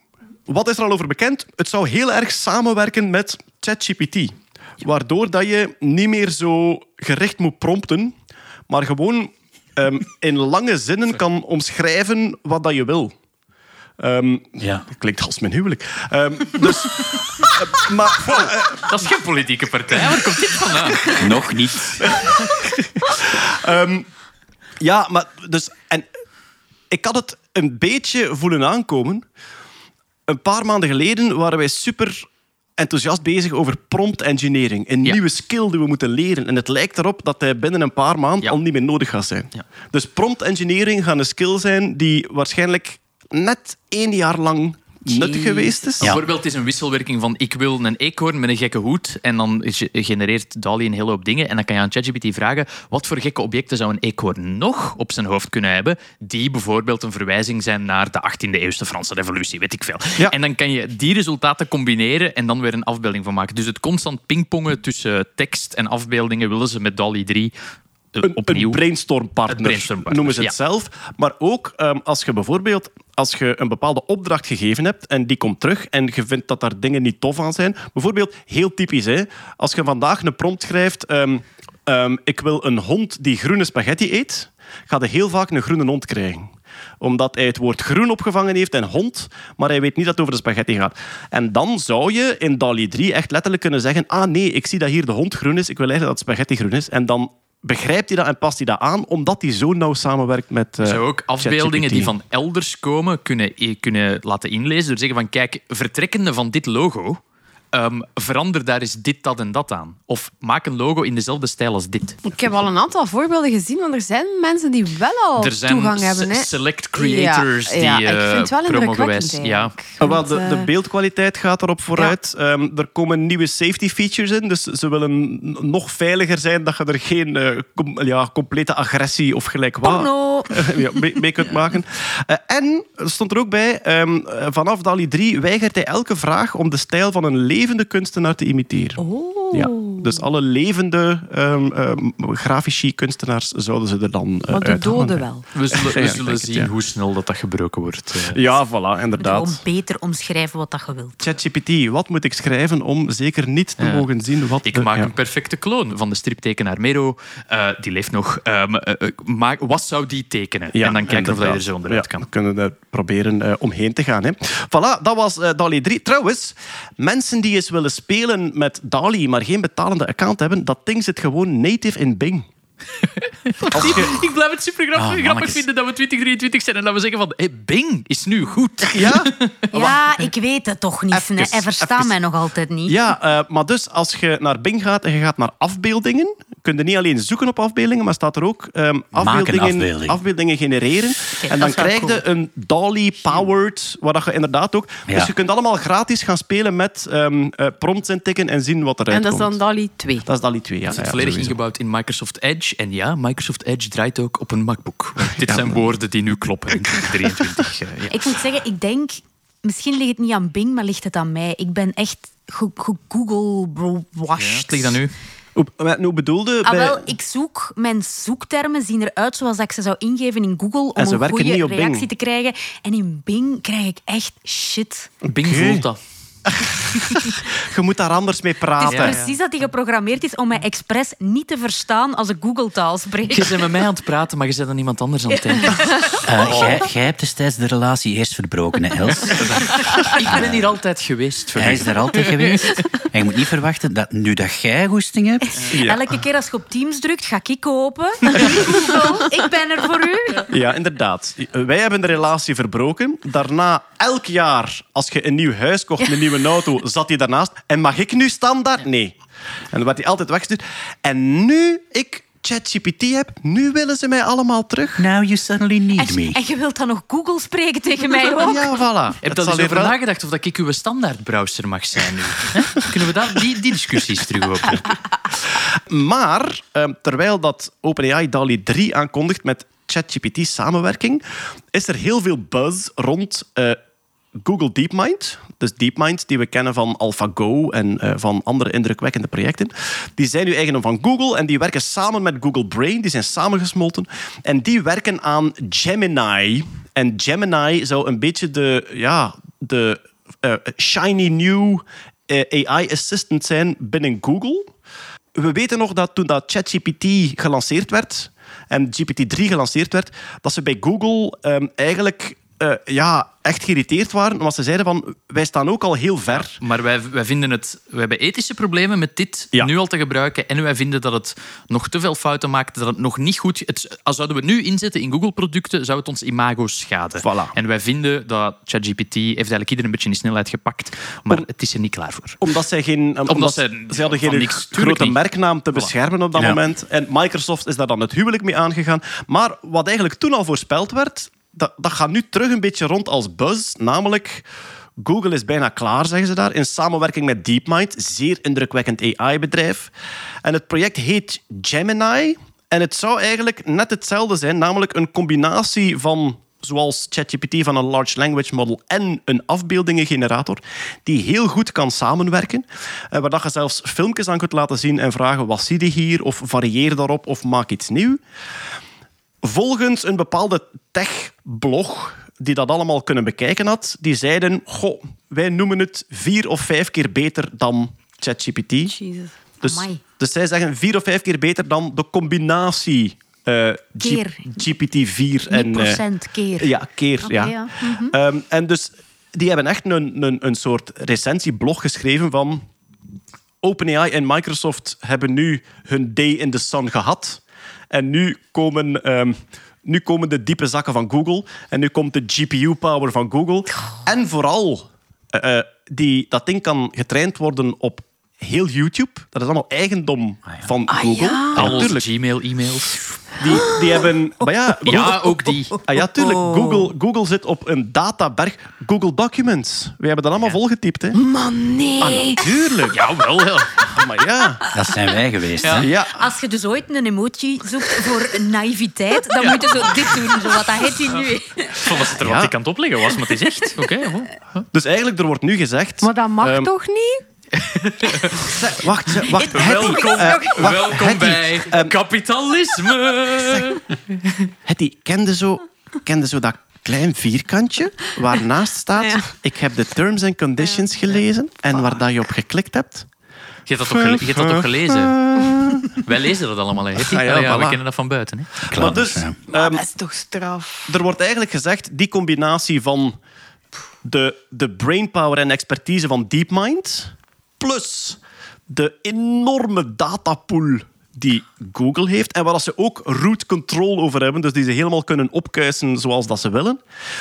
wat is er al over bekend? Het zou heel erg samenwerken met ChatGPT. Waardoor dat je niet meer zo gericht moet prompten, maar gewoon ehm, in lange zinnen kan omschrijven wat dat je wil. Ehm, Ja. klinkt als mijn huwelijk. Ehm, dus, eh, maar, eh, Dat is geen politieke partij. Waar komt dit vandaan? Nog niet. Ehm, ja, maar dus... En ik had het een beetje voelen aankomen. Een paar maanden geleden waren wij super enthousiast bezig over prompt engineering. Een Ja. nieuwe skill die we moeten leren. En het lijkt erop dat hij binnen een paar maanden Ja. al niet meer nodig gaat zijn. Ja. Dus prompt engineering gaat een skill zijn die waarschijnlijk net één jaar lang nuttig geweest is. Bijvoorbeeld, is een wisselwerking van ik wil een eekhoorn met een gekke hoed en dan ge- genereert DALI een hele hoop dingen en dan kan je aan ChatGPT vragen wat voor gekke objecten zou een eekhoorn nog op zijn hoofd kunnen hebben die bijvoorbeeld een verwijzing zijn naar de 18e eeuwse Franse revolutie, weet ik veel. Ja. En dan kan je die resultaten combineren en dan weer een afbeelding van maken. Dus het constant pingpongen tussen tekst en afbeeldingen willen ze met DALI 3 eh, een, opnieuw. een brainstormpartner, noemen ze het ja. zelf. Maar ook ehm, als je bijvoorbeeld als je een bepaalde opdracht gegeven hebt en die komt terug en je vindt dat daar dingen niet tof aan zijn. Bijvoorbeeld, heel typisch, hè, als je vandaag een prompt schrijft... ehm, ehm, ik wil een hond die groene spaghetti eet, ga je heel vaak een groene hond krijgen. omdat hij het woord groen opgevangen heeft en hond, maar hij weet niet dat het over de spaghetti gaat. En dan zou je in DALI 3 echt letterlijk kunnen zeggen ah nee, ik zie dat hier de hond groen is, ik wil eigenlijk dat spaghetti groen is. En dan begrijpt hij dat en past hij dat aan, omdat hij zo nauw samenwerkt met eh, zou ook afbeeldingen die van elders komen kunnen, kunnen laten inlezen door te zeggen van kijk, vertrekkende van dit logo, ehm, verander daar eens dit, dat en dat aan. Of maak een logo in dezelfde stijl als dit. Ik heb al een aantal voorbeelden gezien, want er zijn mensen die wel al er zijn toegang hebben. Hè. se- select creators Ja, ja, die ik vind het wel eh, indrukwekkend Ja. Ah, wel, Want, de, de eh, beeldkwaliteit gaat erop vooruit. Ehm, er komen nieuwe safety features in. Dus ze willen nog veiliger zijn dat je er geen eh, com- ja, complete agressie of gelijk wat Porno. ja, mee, mee kunt maken. Eh, en er stond er ook bij, ehm, eh, vanaf DALI 3 weigert hij elke vraag om de stijl van een levende kunstenaar te imiteren. Oh. Ja, dus alle levende ehm, ehm, grafici kunstenaars zouden ze er dan uh, Maar de doden wel. We zullen, we het, zien ja. hoe snel dat, dat gebroken wordt. eh. Ja, voilà, inderdaad. beter omschrijven wat dat je wilt. ChatGPT, wat moet ik schrijven om zeker niet te Ja. mogen zien wat... Ik de- maak ja. een perfecte kloon van de striptekenaar Mero. Eh, die leeft nog. Maak, wat zou die tekenen? Ja, en dan kijken of dat je er zo onderuit Ja, kan. dan kunnen we er proberen eh, omheen te gaan. Hè. Voilà, dat was eh, DALI 3. Trouwens, mensen die eens willen spelen met DALI, maar geen betalende account hebben, dat ding zit gewoon native in Bing. Je- Ik blijf het super grappig, Ah, grappig vinden dat we 2023 zijn en dat we zeggen van hey, Bing is nu goed. ja? Ja, ik weet het toch niet. Even, nee. Hij verstaat mij nog altijd niet. Ja, eh, maar dus als je naar Bing gaat en je gaat naar afbeeldingen, kun je niet alleen zoeken op afbeeldingen, maar staat er ook ehm, afbeeldingen, afbeelding. afbeeldingen genereren. en dan dat is krijg je een Dolly-powered, waar dat je inderdaad ook... Ja. Dus je kunt allemaal gratis gaan spelen met ehm eh, prompts intikken en zien wat eruit En dat is komt. dan DALI 2. Dat is DALI 2, ja. Het zit ja, volledig sowieso. ingebouwd in Microsoft Edge. En ja, Microsoft Edge draait ook op een MacBook. Dit zijn woorden die nu kloppen in 2023. eh, ja. Ik moet zeggen, ik denk... Misschien ligt het niet aan Bing, maar ligt het aan mij. Ik ben echt Ja, gegoogel-washed. het ligt aan u. Hoe, wat- hoe bedoelde? Ah, bij- wel, ik zoek... Mijn zoektermen zien eruit zoals ik ze zou ingeven in Google om En ze een werken goede niet op reactie Bing. te krijgen. En in Bing krijg ik echt shit. Bing voelt dat. Je moet daar anders mee Het is praten. Ja, ja. precies dat die geprogrammeerd is om mij expres niet te verstaan als ik Google-taal spreek. Je bent met mij aan het praten, maar je bent aan iemand anders aan het denken. Eh, jij, jij hebt destijds de relatie eerst verbroken, hè, Els? Ik ben hier altijd geweest. Voor Hij is daar altijd geweest. En je moet niet verwachten dat nu dat jij goesting hebt... Elke keer als je op Teams drukt, ga ik open. Google, ik ben er voor u. Ja, inderdaad. Wij hebben de relatie verbroken. Daarna, elk jaar, als je een nieuw huis kocht, een nieuwe auto, zat hij daarnaast. En mag ik nu standaard? Nee. En dan werd hij altijd weggestuurd. En nu ik ChatGPT heb, nu willen ze mij allemaal terug. Now you suddenly need En, me. en je wilt dan nog Google spreken tegen mij ook? Ja, voilà. Heb je dat eens over wel- nagedacht of dat ik uw standaard browser mag zijn nu? Hè? Kunnen we daar die, die discussies terug openen? Maar ehm, terwijl dat OpenAI DALI 3 aankondigt met ChatGPT samenwerking, is er heel veel buzz rond eh, Google DeepMind. Dus DeepMind, die we kennen van AlphaGo en eh, van andere indrukwekkende projecten. Die zijn nu eigendom van Google en die werken samen met Google Brain. Die zijn samengesmolten. En die werken aan Gemini. En Gemini zou een beetje de, ja, de eh, shiny new eh, AI assistant zijn binnen Google. We weten nog dat toen dat ChatGPT gelanceerd werd en GPT-3 gelanceerd werd, dat ze bij Google ehm, eigenlijk eh, ja, echt geïrriteerd waren, want ze zeiden van wij staan ook al heel ver. Maar wij, wij vinden het... We hebben ethische problemen met dit Ja. nu al te gebruiken. En wij vinden dat het nog te veel fouten maakt. Dat het nog niet goed... Het, als zouden we het nu inzetten in Google-producten, zou het ons imago schaden. Voilà. En wij vinden dat ChatGPT heeft eigenlijk iedereen een beetje in de snelheid gepakt. Maar het is er niet klaar voor. Omdat zij geen, omdat, zij ze hadden geen niks- grote niet. merknaam te beschermen op dat Ja. moment. En Microsoft is daar dan het huwelijk mee aangegaan. Maar wat eigenlijk toen al voorspeld werd, dat, dat gaat nu terug een beetje rond als buzz. Namelijk, Google is bijna klaar, zeggen ze daar, in samenwerking met DeepMind. Zeer indrukwekkend AI-bedrijf. En het project heet Gemini. En het zou eigenlijk net hetzelfde zijn, namelijk een combinatie van zoals ChatGPT van een large language model en een afbeeldingengenerator, die heel goed kan samenwerken, eh, waar dat je zelfs filmpjes aan kunt laten zien en vragen wat zie je hier, of varieer daarop, of maak iets nieuw. Volgens een bepaalde tech-blog die dat allemaal kunnen bekijken had, die zeiden, goh, wij noemen het vier of vijf keer beter dan ChatGPT. Jezus. Dus, Amai. dus zij zeggen vier of vijf keer beter dan de combinatie eh, G- Keer. GPT-4 en... Eh, procent keer. ja, keer. Ja. Mhm. Ehm, en dus die hebben echt een, een, een soort recensieblog geschreven van... OpenAI en Microsoft hebben nu hun day in the sun gehad. En nu komen, ehm, nu komen de diepe zakken van Google. En nu komt de GPU-power van Google. En vooral, eh, eh, die, dat ding kan getraind worden op heel YouTube. Dat is allemaal eigendom van Google. ja. Al onze tuurlijk. Gmail-e-mails. Die, die hebben... Maar ja, Ja, ook die. Ah, ja, tuurlijk. Google, Google zit op een databerg. Google Documents. We hebben dat allemaal volgetypt, hè? Man, nee. Ah, natuurlijk. Ja, wel. Ja. Ah, maar ja. Dat zijn wij geweest. Hè? Ja. Als je dus ooit een emoji zoekt voor naïviteit, dan moet je zo dit doen. Zo wat dat heet hij nu. Vond dat ze er Ja. wat ik aan het opleggen was, maar het is echt. Oké, goed. Dus eigenlijk, er wordt nu gezegd... Maar dat mag ehm, toch niet? Zeg, Wacht, wacht. Welkom, eh, wacht, welkom bij ehm, kapitalisme. Hetty, kende zo, kende zo dat klein vierkantje waarnaast staat... Ja. Ik heb de terms and conditions gelezen. En waar dat je op geklikt hebt... Je hebt dat toch, gele- je hebt dat toch gelezen? Wij lezen dat allemaal. Hè. Ah, ja, Ah, ja, we kennen dat van buiten. Hè. Maar dus, ehm, dat is toch straf. er wordt eigenlijk gezegd, die combinatie van de, de brainpower en expertise van DeepMind, plus de enorme datapool die Google heeft en waar ze ook root control over hebben, dus die ze helemaal kunnen opkuisen zoals dat ze willen.